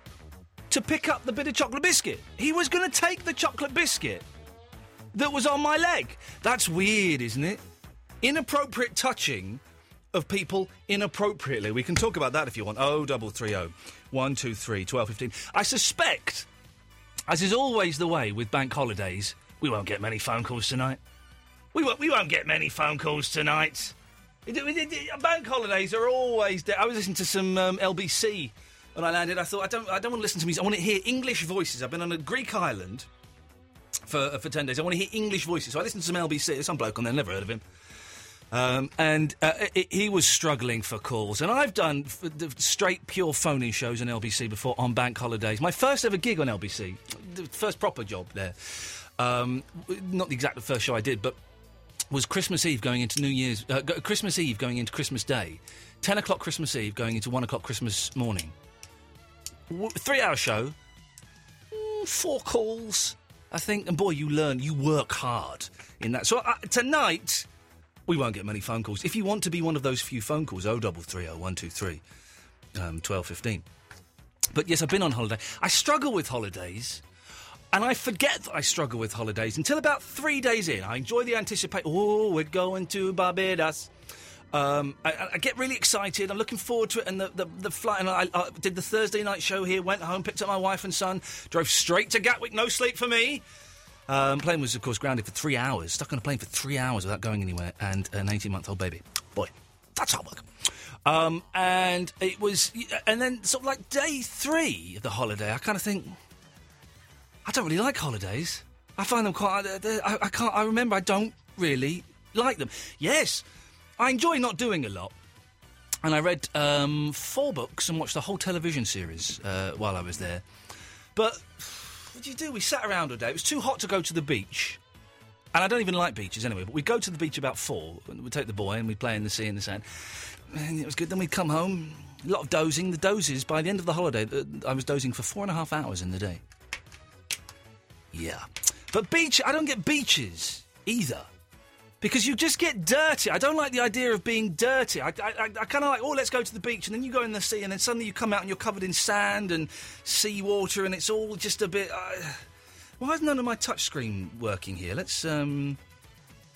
to pick up the bit of chocolate biscuit. He was going to take the chocolate biscuit that was on my leg. That's weird, isn't it? Inappropriate touching of people inappropriately. We can talk about that if you want. Oh, double three oh, one two three twelve fifteen. I suspect, as is always the way with bank holidays, we won't get many phone calls tonight. We won't, we won't get many phone calls tonight. It- it- it- it- Bank holidays are always. There. I was listening to some um, LBC when I landed. I thought I don't. I don't want to listen to music. I want to hear English voices. I've been on a Greek island for uh, for ten days. I want to hear English voices. So I listened to some LBC. There's some bloke on there. Never heard of him. Um, and uh, it, he was struggling for calls. And I've done f- the straight, pure phone in shows on LBC before on bank holidays. My first ever gig on LBC, the first proper job there. Um, w- not the exact first show I did, but was Christmas Eve going into New Year's, uh, go- Christmas Eve going into Christmas Day, 10 o'clock Christmas Eve going into 1 o'clock Christmas morning. W- three hour show, mm, four calls, I think. And boy, you learn, you work hard in that. So uh, tonight, we won't get many phone calls. If you want to be one of those few phone calls, oh, 0330 123 um, 1215. But yes, I've been on holiday. I struggle with holidays. And I forget that I struggle with holidays until about three days in. I enjoy the anticipation. Oh, we're going to Barbados. Um, I- I, I get really excited. I'm looking forward to it. And the, the, the flight, and I, I did the Thursday night show here, went home, picked up my wife and son, drove straight to Gatwick. No sleep for me. Um, plane was, of course, grounded for three hours. Stuck on a plane for three hours without going anywhere, and an 18-month-old baby. Boy, that's hard work. Um, and it was, and then sort of like day three of the holiday, I kind of think, I don't really like holidays. I find them quite. I, I, I can't. I remember I don't really like them. Yes, I enjoy not doing a lot. And I read um, four books and watched the whole television series uh, while I was there. But what do you do? We sat around all day. It was too hot to go to the beach. And I don't even like beaches anyway, but we'd go to the beach about four. And we'd take the boy and we'd play in the sea and the sand. And it was good. Then we'd come home. A lot of dozing. The dozes, by the end of the holiday, uh, I was dozing for four and a half hours in the day. Yeah. But beach, I don't get beaches either. Because you just get dirty. I don't like the idea of being dirty. I, I, I kind of like, oh, let's go to the beach. And then you go in the sea, and then suddenly you come out and you're covered in sand and seawater, and it's all just a bit. Uh, why is none of my touchscreen working here? Let's um,